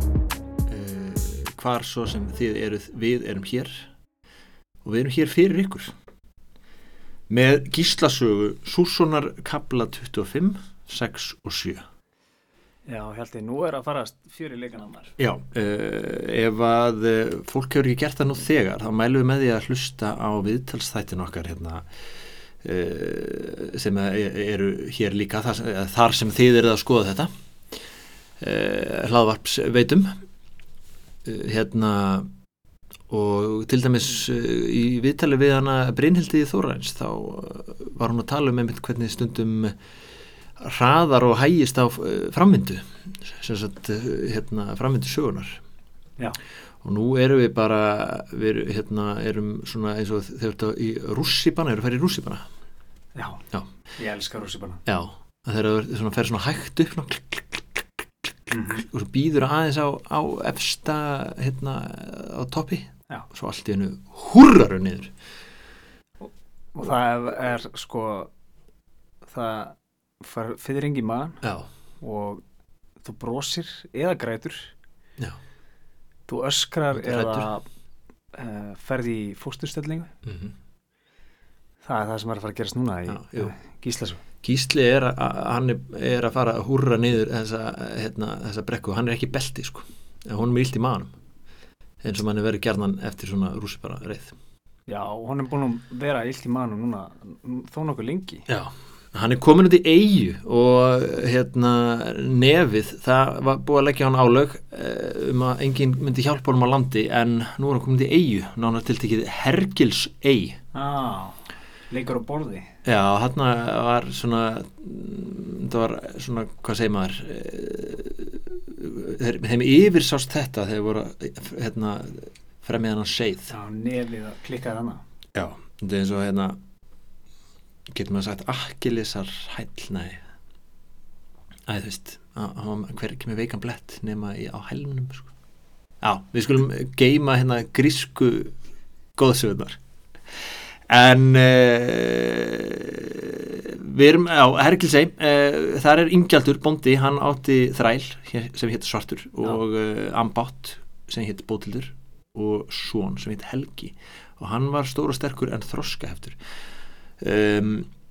hvar svo sem þið eruð við erum hér. Og við erum hér fyrir ykkur. Með gíslasögu Sússonar kabla 25 6 og 7 Já, held ég, nú er að farast fjöri leikanannar. Já, uh, ef að uh, fólk hefur ekki gert það nú þegar þá mælum við með því að hlusta á viðtalsþættin okkar hérna uh, sem eru hér líka þar, þar sem þið eruð að skoða þetta hlaðvarps veitum hérna og til dæmis í viðtali við hana Brynhildi Þóræns þá var hún að tala um einmitt hvernig stundum hraðar og hægist á framvindu hérna, framvindu sögunar Já. og nú erum við bara við hérna, erum svona eins og þegar þetta í rússibana, erum við að fara í rússibana Já, Já. ég elskar rússibana Já, þegar það fer svona hægt upp svona, klik, klik, klik, mm -hmm. og svo býður aðeins á, á efsta hérna á toppi. Já. og svo allt í hennu húrrar niður. Og það er, sko það far fyrring í maðan Já, og þú brosir eða grætur. Já. þú öskrar eða uh, ferði í fósturstellingu. Mm það er það sem er að fara að gerast núna í uh, Gíslasú Gísli er að, hann er að fara að húrra niður þessa, hérna, þessa brekku. Hann er ekki belti sko. En hún er illt í manum eins og mann er verið gerðan eftir svona rússibara reið. Já, hún er búin að vera illt í maðanum núna þó nokkuð lengi. Já, hann er komin út í eigu og hérna nefið, það var búið að leggja hann álög eh, um að enginn myndi hjálpa honum á landi en nú er hann komin út í eigu nánar tiltekið Hergils eig ah, leikur á borði. Já, hann var svona það var svona, hvað segir maður eh, þeir, þeim yfirsást þetta þegar voru hérna, fremið hann seið. Já, nefið að klikkaði hana Já, þetta er eins og hérna getur maður sagt akkilisar hæll, nei. Æ, þú veist, að- að hver ekki með veikan blett nema í, á hælunum sko. Já, við skulum geima hérna grísku góðsögurnar en uh, við erum á Hergilsei uh, þar er Ingjaldur bóndi, hann átti þræl sem hétt Svartur og uh, Ambátt sem hétt Bótildur og Són sem hétt Helgi. Og hann var stór og sterkur en þroska heftur um,